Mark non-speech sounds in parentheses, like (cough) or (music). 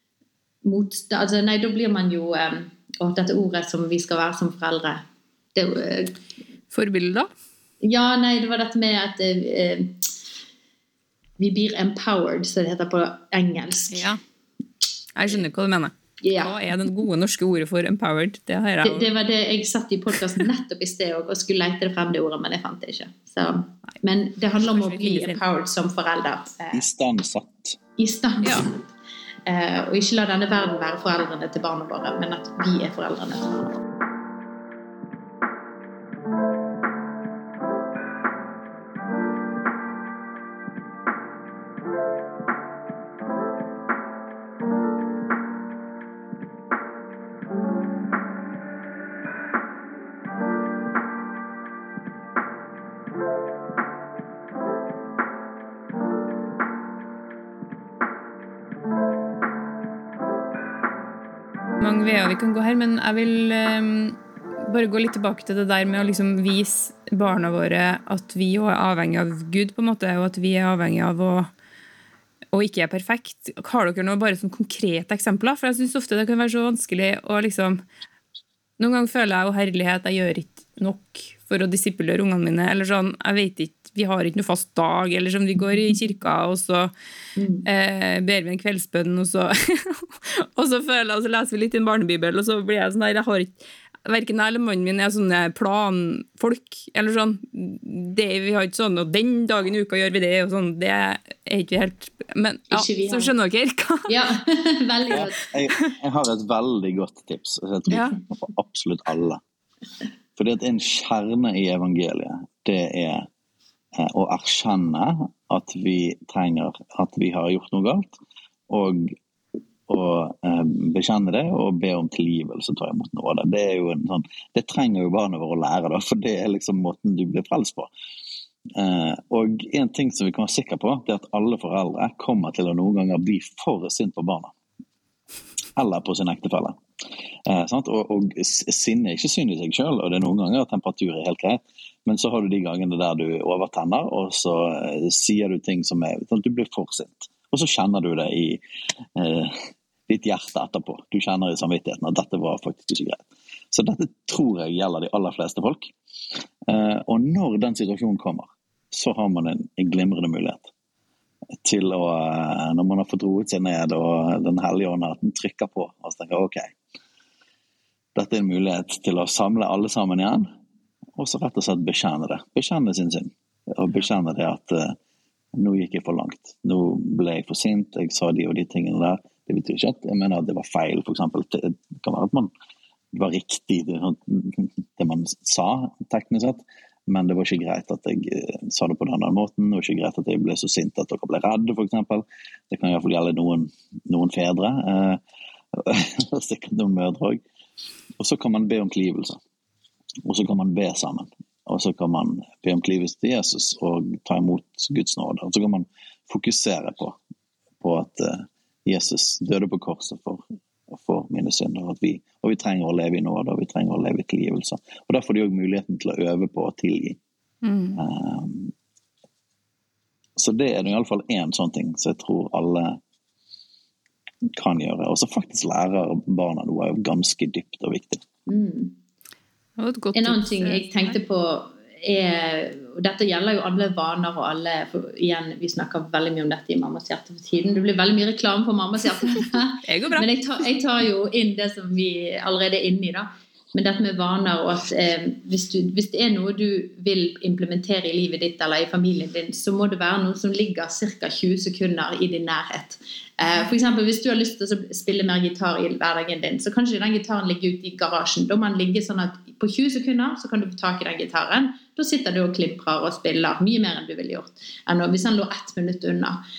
mot, altså, Nei, da blir man jo eh, Og dette ordet som vi skal være som foreldre det, eh, Forbilder? Ja, nei, det var dette med at eh, vi blir empowered, som det heter på engelsk. Ja. Jeg skjønner hva du mener. Ja. Hva er det gode norske ordet for empowered? Det har Det, jeg det var det jeg satt i podkasten nettopp i sted og, og skulle lete det frem det ordet, men jeg fant det ikke. Så, men det handler om å bli empowered som forelder. Eh, Istandsatt. I stand. Ja. Uh, og ikke la denne verden være foreldrene til barna våre, men at vi er foreldrene til barna våre. Mange veier vi kan gå her, men jeg vil um, bare gå litt tilbake til det der med å liksom vise barna våre at vi jo er avhengig av Gud, på en måte, og at vi er avhengig av å og ikke er perfekt. Har dere noe bare sånn konkrete eksempler? For jeg syns ofte det kan være så vanskelig å liksom Noen ganger føler jeg jo herlighet, jeg gjør ikke nok for å disippelgjøre ungene mine. Eller sånn, jeg vet ikke, Vi har ikke noe fast dag. Eller sånn, vi går i kirka, og så eh, ber vi en kveldsbønn, og så, (laughs) og så føler jeg, og så leser vi litt i en barnebibel, og så blir jeg sånn der, jeg har ikke Verken jeg eller mannen min er sånne planfolk. eller sånn, det, Vi har ikke sånn og 'den dagen i uka gjør vi det', og sånn. Det er ikke vi helt Men ja, vi så skjønner dere hva Ja, (laughs) veldig godt. jeg, jeg har et veldig godt tips. Jeg tror Ja. for absolutt alle. Fordi at en kjerne i evangeliet, det er eh, å erkjenne at vi trenger at vi har gjort noe galt, og å eh, bekjenne det og be om tilgivelse ta imot nåde. Det, er jo en sånn, det trenger jo barna våre å lære, da, for det er liksom måten du blir frelst på. Eh, og en ting som vi kan være sikre på, det er at alle foreldre kommer til å noen ganger bli for sint på barna. Eller på sin ektefelle. Eh? Og, og sinne er ikke synd i seg sjøl, og det er noen ganger at temperatur er helt greit. Men så har du de gangene der du overtenner, og så eh, sier du ting som er sånn du blir for sint. Og så kjenner du det i eh, ditt hjerte etterpå. Du kjenner i samvittigheten at dette var faktisk ikke greit. Så dette tror jeg gjelder de aller fleste folk. Eh, og når den situasjonen kommer, så har man en, en glimrende mulighet til å eh, Når man har fått roet seg ned og Den hellige ånd trykker på og så tenker ok, dette er en mulighet til å samle alle sammen igjen, og så rett og slett bekjenne det. Bekjenne sin synd. Og bekjenne det at uh, nå gikk jeg for langt. Nå ble jeg for sint, jeg sa de og de tingene der. Det betyr ikke at jeg mener at det var feil, f.eks. Det kan være at man var riktig det, det man sa, teknisk sett. Men det var ikke greit at jeg eh, sa det på den andre måten. Det var ikke greit at jeg ble så sint at dere ble redde, f.eks. Det kan iallfall gjelde noen, noen fedre. Eh, (laughs) sikkert noen mødre òg. Og så kan man be om tilgivelse. Og så kan man be sammen. Og så kan man be om tilgivelse til Jesus og ta imot Guds nåde. Og så kan man fokusere på, på at eh, Jesus døde på korset for, for mine synder. Vi, og vi trenger å leve i nåde, og vi trenger å leve i tilgivelse. Og Da får de òg muligheten til å øve på å tilgi. Mm. Um, så det er iallfall én sånn ting som jeg tror alle kan gjøre. Og så faktisk lærer barna noe er ganske dypt og viktig. Mm. Det godt En annen ting eh, jeg tenkte på er og Dette gjelder jo alle vaner og alle for igjen, Vi snakker veldig mye om dette i Mammas hjerte for tiden. Det blir veldig mye reklame for Mammas hjerte. (laughs) Men jeg tar, jeg tar jo inn det som vi allerede er inne i. da. Men dette med vaner og at eh, hvis, du, hvis det er noe du vil implementere i livet ditt eller i familien din, så må det være noe som ligger ca. 20 sekunder i din nærhet. Eh, eksempel, hvis du har lyst til å spille mer gitar i hverdagen din, så kan ikke den gitaren ligge ute i garasjen. Da må den ligge sånn at på 20 sekunder så kan du få tak i den gitaren. Da sitter du og klimprer og spiller mye mer enn du ville gjort hvis den lå ett minutt unna.